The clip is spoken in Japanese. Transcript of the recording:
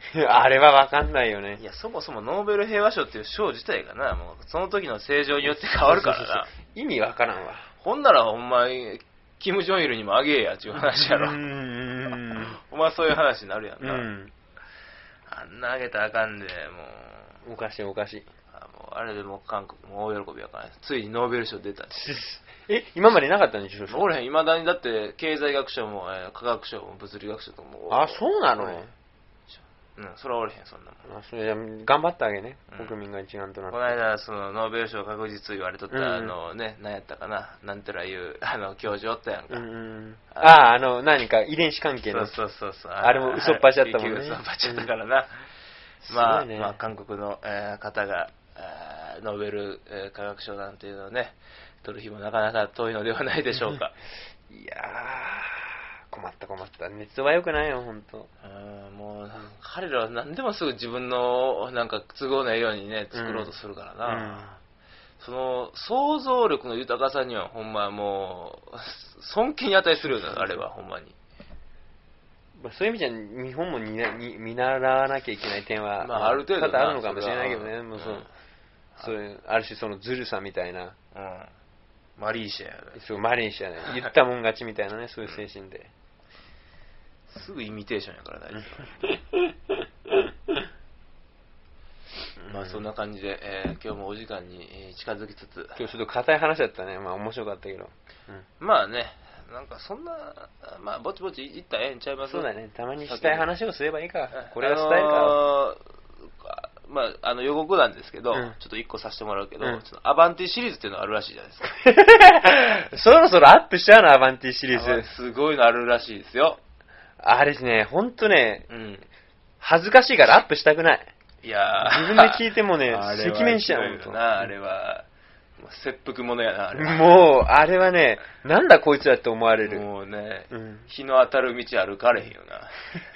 あれはわかんないよねい。や、そもそもノーベル平和賞っていう賞自体がな、もうその時の政情によって変わるからな。意味わからんわ。ほんなら、お前、キム・ジョンイルにもあげえや、っていう話やろう。んお前そういう話になるやんうな。ん。あんなあげたらあかんで、もう、おかしいおかし い。あもうあれでもう韓国も大喜びやから、ついにノーベル賞出たし。え、今までなかったんでしょおらへん、いまだにだって、経済学賞も、えー科学賞も物理学賞とも。あ、そうなのおらへんうん、それはおれへん、そんなもん。あそれじゃ頑張ってあげねうん。国民が一丸となってこの。間、そのノーベル賞確実言われとった、うんうんあのね、何やったかな、なんてらいう、 あの、教授おったやんか。うんうん、ああ、あの、何か遺伝子関係その。うそうそうそうあれも嘘っぱちだったもんね結局嘘っぱちだったかうらな、んまあすごいねまあ、韓国の、えー方があーノーベル、えー科学賞なんていうのをね取る日もなかなか遠いのではないでしょうかいやー、困った困った。熱は良くないよ、ほんと。うーんもう彼らは何でもすぐ自分のなんか都合のいいようにね作ろうとするからな、その想像力の豊かさにはほんまもう尊敬に値するようなあれはほんまにまあ、そういう意味じゃ、日本もになに見習わなきゃいけない点は、まあある程多度な々あるのかもしれないけどそれね。はもうそううんそういうある種そのずるさみたいな、うんマリーシェやねそうマリンシアね、言ったもん勝ちみたいなね、そういう精神で。すぐイミテーションやから大丈夫まあそんな感じで、えー今日もお時間にえー近づきつつ、今日ちょっと硬い話だったね。まあ面白かったけど。まあね、なんかそんな、まあぼちぼちいったらええんちゃいますそうだ。ね、たまにしたい話をすればいいかあ。これがしたいか。 あのーまあ、あの予告なんですけど、うんちょっと1個させてもらうけど、うんちょっとアバンティシリーズっていうのがあるらしいじゃないですか。そろそろアップしちゃうな、アバンティシリーあズ。すごいのあるらしいですよ。あれですね、ほんとね、うん。恥ずかしいからアップしたくない。いやー自分で聞いてもね あれは赤面しちゃうひどいよな、あれは。もう切腹者やな、あれは。もう、あれはね、なんだこいつらって思われる。もうね、うん日の当たる道歩かれへんよな。